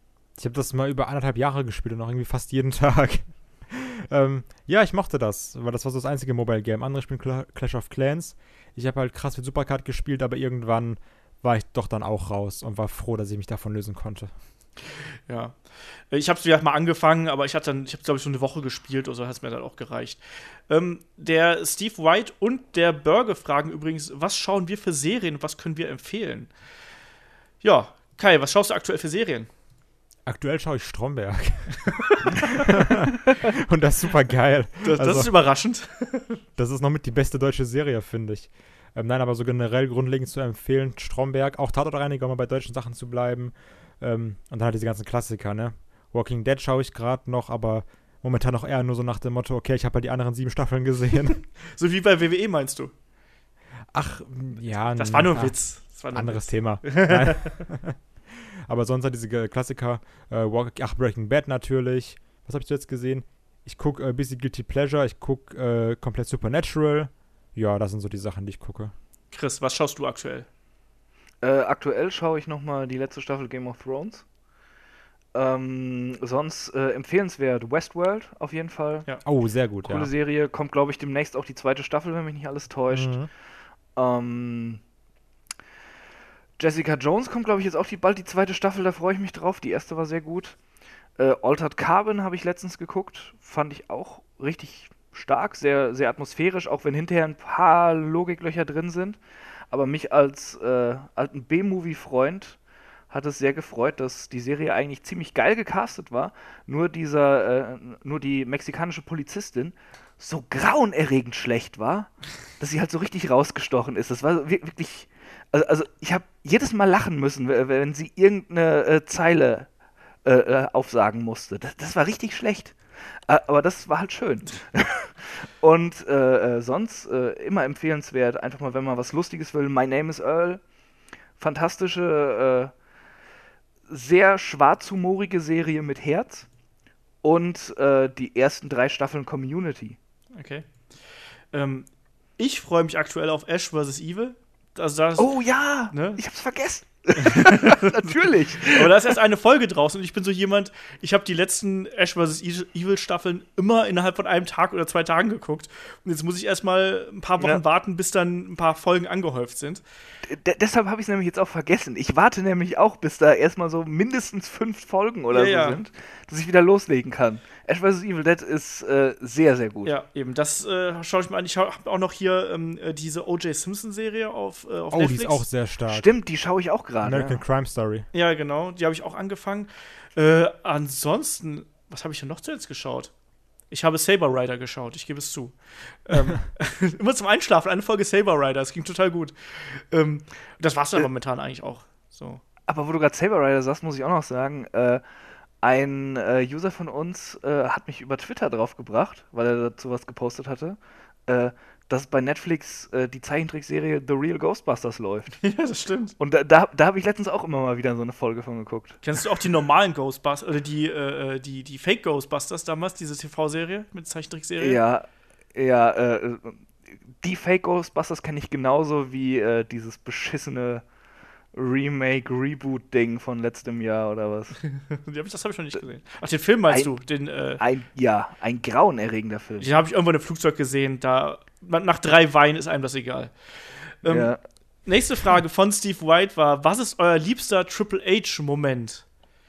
Ich habe das mal über anderthalb Jahre gespielt und auch irgendwie fast jeden Tag. ähm, ja, ich mochte das, weil das war so das einzige Mobile Game. Andere spielen Cla Clash of Clans. Ich habe halt krass mit Supercard gespielt, aber irgendwann war ich doch dann auch raus und war froh, dass ich mich davon lösen konnte. Ja. Ich habe es wieder mal angefangen, aber ich hatte dann, ich habe glaube ich so eine Woche gespielt oder so hat es mir dann auch gereicht. Ähm, der Steve White und der Burger fragen übrigens, was schauen wir für Serien was können wir empfehlen? Ja, Kai, was schaust du aktuell für Serien? Aktuell schaue ich Stromberg. und das ist super geil. Das, Also- das ist überraschend. Das ist noch mit die beste deutsche Serie, finde ich. Ähm, nein, aber so generell grundlegend zu empfehlen, Stromberg, auch Tatortreiniger, um mal bei deutschen Sachen zu bleiben. Ähm, und dann halt diese ganzen Klassiker, ne? Walking Dead schaue ich gerade noch, aber momentan noch eher nur so nach dem Motto, okay, ich habe halt die anderen sieben Staffeln gesehen. So wie bei WWE meinst du? Ach, ja. Das war nur ein Witz. Das war nur ein Anderes Witz. Thema. Aber sonst halt diese Klassiker, äh, Walk, ach, Breaking Bad natürlich. Was habe ich zuletzt gesehen? Ich gucke äh, Busy Guilty Pleasure, ich gucke äh, komplett Supernatural. Ja, das sind so die Sachen, die ich gucke. Chris, was schaust du aktuell? Äh, aktuell schaue ich nochmal die letzte Staffel Game of Thrones. Ähm, sonst äh, empfehlenswert Westworld auf jeden Fall. Oh, sehr gut, Coole ja. Serie. Kommt, glaube ich, demnächst auch die zweite Staffel, wenn mich nicht alles täuscht. Mhm. Ähm, Jessica Jones kommt, glaube ich, jetzt auch die, bald die zweite Staffel, da freue ich mich drauf. Die erste war sehr gut. Äh, Altered Carbon habe ich letztens geguckt, fand ich auch richtig stark, sehr, sehr atmosphärisch, auch wenn hinterher ein paar Logiklöcher drin sind. Aber mich als äh, alten B-Movie-Freund hat es sehr gefreut, dass die Serie eigentlich ziemlich geil gecastet war. Nur dieser, äh, nur die mexikanische Polizistin so grauenerregend schlecht war, dass sie halt so richtig rausgestochen ist. Das war wir- wirklich. Also, also ich habe jedes Mal lachen müssen, wenn sie irgendeine äh, Zeile äh, äh, aufsagen musste. Das, das war richtig schlecht. Aber das war halt schön. Und äh, äh, sonst äh, immer empfehlenswert, einfach mal, wenn man was Lustiges will. My Name is Earl. Fantastische, sehr schwarzhumorige Serie mit Herz. Und die ersten drei Staffeln Community. Okay. Ähm, ich freue mich aktuell auf Ash vs. Evil. Also das, Oh ja, Ne? ich hab's vergessen. Natürlich. Aber da ist erst eine Folge draußen und ich bin so jemand, ich habe die letzten Ash vs. Evil Staffeln immer innerhalb von einem Tag oder zwei Tagen geguckt. Und jetzt muss ich erstmal ein paar Wochen Ja. warten, bis dann ein paar Folgen angehäuft sind. D deshalb habe ich es nämlich jetzt auch vergessen. Ich warte nämlich auch, bis da erstmal so mindestens fünf Folgen oder Ja, so ja. sind, dass ich wieder loslegen kann. Ash vs. Evil Dead ist äh, sehr, sehr gut. Ja, eben. Das äh, schaue ich mir an. Ich habe auch noch hier ähm, äh, diese O.J. Simpson-Serie auf, äh, auf Oh, die Netflix. ist auch sehr stark. Stimmt, die schaue ich auch gerade. American Ja. Crime Story. Ja, genau. Die habe ich auch angefangen. Äh, ansonsten, was habe ich denn noch zuletzt geschaut? Ich habe Saber Rider geschaut, ich gebe es zu. ähm, immer zum Einschlafen, eine Folge Saber Rider, es ging total gut. Ähm, das war's dann Äh. momentan eigentlich auch. So. Aber wo du gerade Saber Rider sagst, muss ich auch noch sagen, äh, ein äh, User von uns äh, hat mich über Twitter draufgebracht, weil er dazu was gepostet hatte, äh, dass bei Netflix äh, die Zeichentrickserie The Real Ghostbusters läuft. ja, das stimmt. Und da, da, da habe ich letztens auch immer mal wieder so eine Folge von geguckt. Kennst du auch die normalen Ghostbusters, oder die, äh, die, die Fake Ghostbusters damals, diese TV-Serie mit Zeichentrickserie? Ja, ja, äh, die Fake Ghostbusters kenne ich genauso wie äh, dieses beschissene Remake-Reboot-Ding von letztem Jahr oder was. Das habe ich noch nicht gesehen. Ach, den Film meinst Ein- du? Den, äh, Ein, ja, ein grauenerregender Film. den habe ich irgendwo in einem Flugzeug gesehen. Da, nach drei Weinen ist einem das egal. Ähm, ja. Nächste Frage von Steve White war: Was ist euer liebster Triple H-Moment?